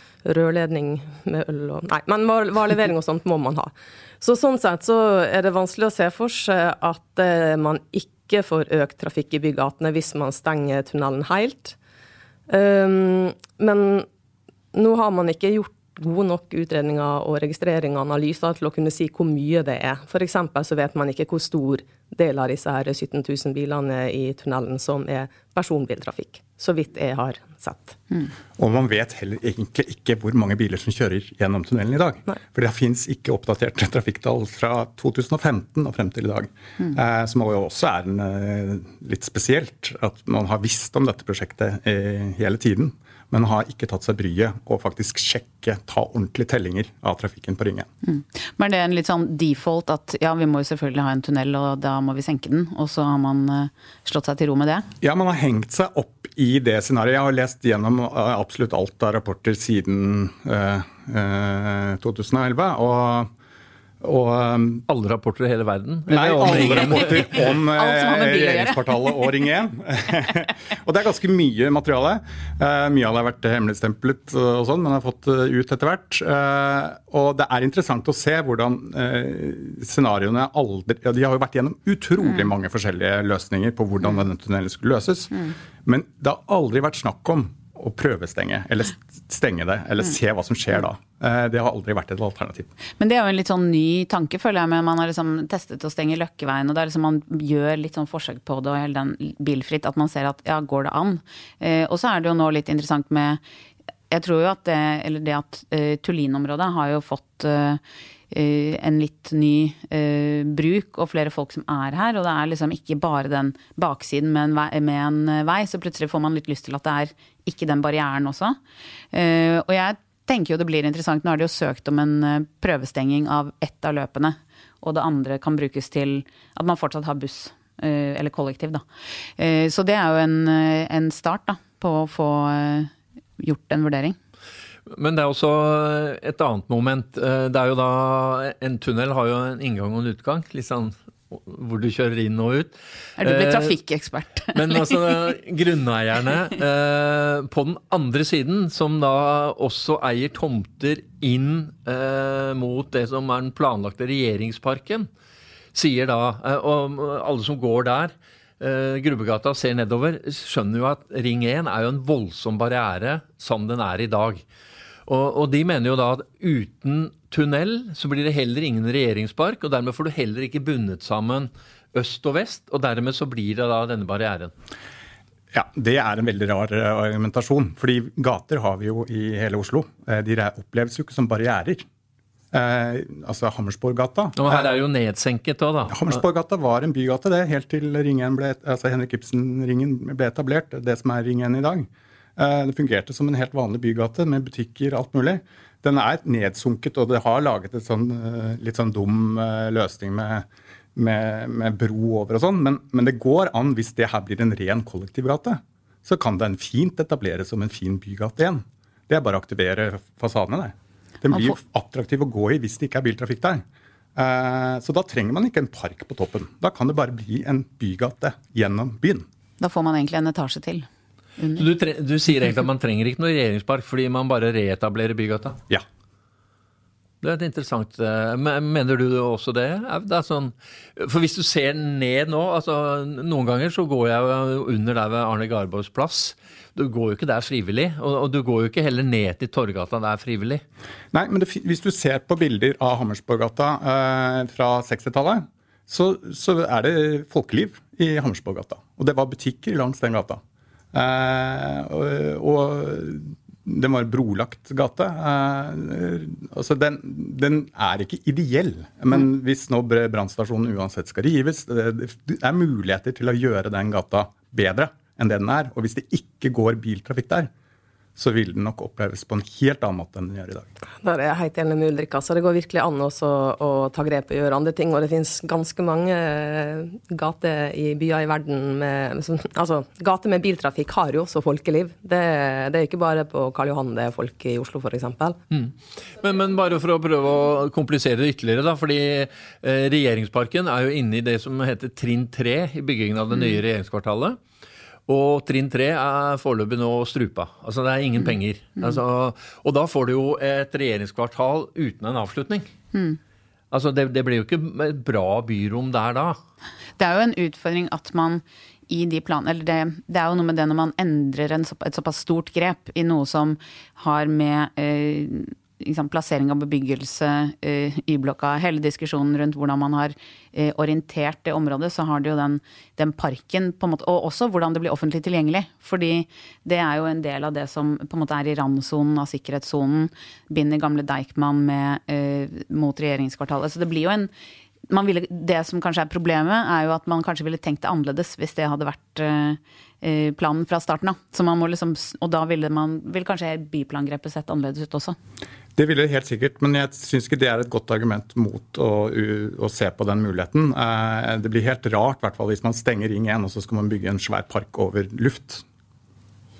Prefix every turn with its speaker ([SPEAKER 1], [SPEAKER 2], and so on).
[SPEAKER 1] rørledning med øl og Nei, men varelevering og sånt må man ha. Så sånn sett så er det vanskelig å se for seg at eh, man ikke får økt trafikk i bygatene hvis man stenger tunnelen helt. Um, men nå har man ikke gjort gode nok utredninger og registreringer og analyser til å kunne si hvor mye det er. F.eks. så vet man ikke hvor stor del av disse her 17 000 bilene i tunnelen som er personbiltrafikk. Så vidt jeg har sett. Mm.
[SPEAKER 2] Og man vet heller egentlig ikke hvor mange biler som kjører gjennom tunnelen i dag. Nei. For det fins ikke oppdaterte trafikktall fra 2015 og frem til i dag. Mm. Eh, som også er en, eh, litt spesielt at man har visst om dette prosjektet eh, hele tiden men har ikke tatt seg bryet og faktisk sjekke, ta ordentlige tellinger av trafikken på Ringen. Mm.
[SPEAKER 3] Men er det en litt sånn default at ja, vi må jo selvfølgelig ha en tunnel, og da må vi senke den, og så har man uh, slått seg til ro med det?
[SPEAKER 2] Ja, man har hengt seg opp i det scenarioet. Jeg har lest gjennom uh, absolutt alt av rapporter siden uh, eh, 2011. og
[SPEAKER 4] og, um, alle rapporter i hele verden?
[SPEAKER 2] Nei, alle rapporter om eh, regjeringskvartalet og Ring 1. og det er ganske mye materiale. Uh, mye av det har vært hemmeligstemplet, og sånn, men har fått uh, ut etter hvert. Uh, og det er interessant å se hvordan scenarioene aldri ja, De har jo vært gjennom utrolig mm. mange forskjellige løsninger på hvordan denne tunnelen skulle løses. Mm. Men det har aldri vært snakk om å prøvestenge, eller stenge det, eller mm. se hva som skjer da. Eh, det har aldri vært et alternativ.
[SPEAKER 3] Men det er jo en litt sånn ny tanke, føler jeg. med Man har liksom testet å stenge Løkkeveien, og det er liksom man gjør litt sånn forsøk på det, og hele den bilfritt, at man ser at ja, går det an? Eh, og så er det jo nå litt interessant med Jeg tror jo at det, eller det at uh, Tullin-området har jo fått uh, en litt ny uh, bruk og flere folk som er her. Og det er liksom ikke bare den baksiden med en, vei, med en vei, så plutselig får man litt lyst til at det er ikke den barrieren også. Uh, og jeg tenker jo det blir interessant. Nå har de jo søkt om en prøvestenging av ett av løpene. Og det andre kan brukes til at man fortsatt har buss. eller kollektiv, da. så det er jo en, en start da, på å få gjort en vurdering.
[SPEAKER 4] Men det er også et annet moment. Eh, det er jo da En tunnel har jo en inngang og en utgang. Litt sånn hvor du kjører inn og ut.
[SPEAKER 3] Er du blitt eh, trafikkekspert?
[SPEAKER 4] Men altså, grunneierne eh, på den andre siden, som da også eier tomter inn eh, mot det som er den planlagte regjeringsparken, sier da, eh, og alle som går der, eh, Grubbegata ser nedover, skjønner jo at Ring 1 er jo en voldsom barriere som den er i dag. Og, og, de mener jo da at uten tunnel så blir det heller ingen regjeringspark, og dermed får du heller ikke bundet sammen øst og vest, og dermed så blir det da denne barrieren.
[SPEAKER 2] Ja, Det er en veldig rar eh, argumentasjon. fordi gater har vi jo i hele Oslo. Eh, de oppleves jo ikke som barrierer. Eh, altså Hammersborggata.
[SPEAKER 4] Og her er jo nedsenket òg, da.
[SPEAKER 2] Hammersborggata var en bygate, det, helt til ringen ble, altså Henrik Ibsen-ringen ble etablert. Det som er ringen i dag. Eh, det fungerte som en helt vanlig bygate med butikker, alt mulig. Den er nedsunket, og det har laget et sånn eh, litt sånn dum eh, løsning med, med, med bro over og sånn. Men, men, det går an, hvis det her blir en ren kollektivgate, så kan den fint etableres som en fin bygate igjen. Det er bare å aktivere fasadene, det. Den blir attraktiv å gå i hvis det ikke er biltrafikk der. Så da trenger man ikke en park på toppen. Da kan det bare bli en bygate gjennom byen.
[SPEAKER 3] Da får man egentlig en etasje til.
[SPEAKER 4] Du, du, sier egentlig at man trenger ikke noe regjeringspark fordi man bare reetablerer Bygata?
[SPEAKER 2] Ja.
[SPEAKER 4] Det er interessant. Eh, mener du også det? det sånn, for hvis du ser ned nå altså Noen ganger så går jeg under der ved Arne Garborgs plass. Du går jo ikke der frivillig. Og, og du går jo ikke heller ned til Torgata der frivillig.
[SPEAKER 2] Nei, men det, hvis du ser på bilder av Hammersborggata eh, fra 60-tallet, så, så, er det folkeliv i Hammersborggata. Og det var butikker langs den gata. Eh, og, og den var brolagt gate. Eh, altså den, den, er ikke ideell. Men mm. hvis nå brannstasjonen uansett skal rives, det, det er muligheter til å gjøre den gata bedre enn det den er. Og hvis det ikke går biltrafikk der, så vil den nok oppleves på en helt annen måte enn den gjør i dag.
[SPEAKER 1] Der er jeg helt enig med Ulrik. Altså, det går virkelig an også å ta grep og gjøre andre ting. Og det finnes ganske mange eh, gater i byer i verden med Altså, gater med biltrafikk har jo også folkeliv. Det, det er ikke bare på Karl Johan det er folk i Oslo, f.eks. Mm.
[SPEAKER 4] Men, men bare for å prøve å komplisere det ytterligere, da. Fordi eh, regjeringsparken er jo inne i det som heter trinn tre i byggingen av det nye mm. regjeringskvartalet. Og trinn tre er foreløpig nå strupa. Altså det er ingen mm. penger. Mm. Altså, og da får du jo et regjeringskvartal uten en avslutning. Mm. Altså det, det blir jo ikke et bra byrom der da.
[SPEAKER 3] Det er jo en utfordring at man i de planene Eller det, det, er jo noe med det når man endrer en, et såpass stort grep i noe som har med eh, liksom, plassering av bebyggelse, eh, Y-blokka, hele diskusjonen rundt hvordan man har eh, orientert det området, så har det jo den, den, parken på en måte, Og også hvordan det blir offentlig tilgjengelig. Fordi det er jo en del av det som på en måte er i randsonen av sikkerhetssonen. Binder gamle Deichman med, eh, mot regjeringskvartalet. Så det blir jo en ville, det som kanskje er problemet, er jo at man kanskje ville tenkt det annerledes hvis det hadde vært planen fra starten av. Liksom, og da ville man vil kanskje byplangrepet sett annerledes ut også.
[SPEAKER 2] Det ville det helt sikkert, men jeg syns ikke det er et godt argument mot å, å se på den muligheten. Uh, det blir helt rart hvertfall, hvis man stenger Ring 1 og så skal man bygge en svær park over luft.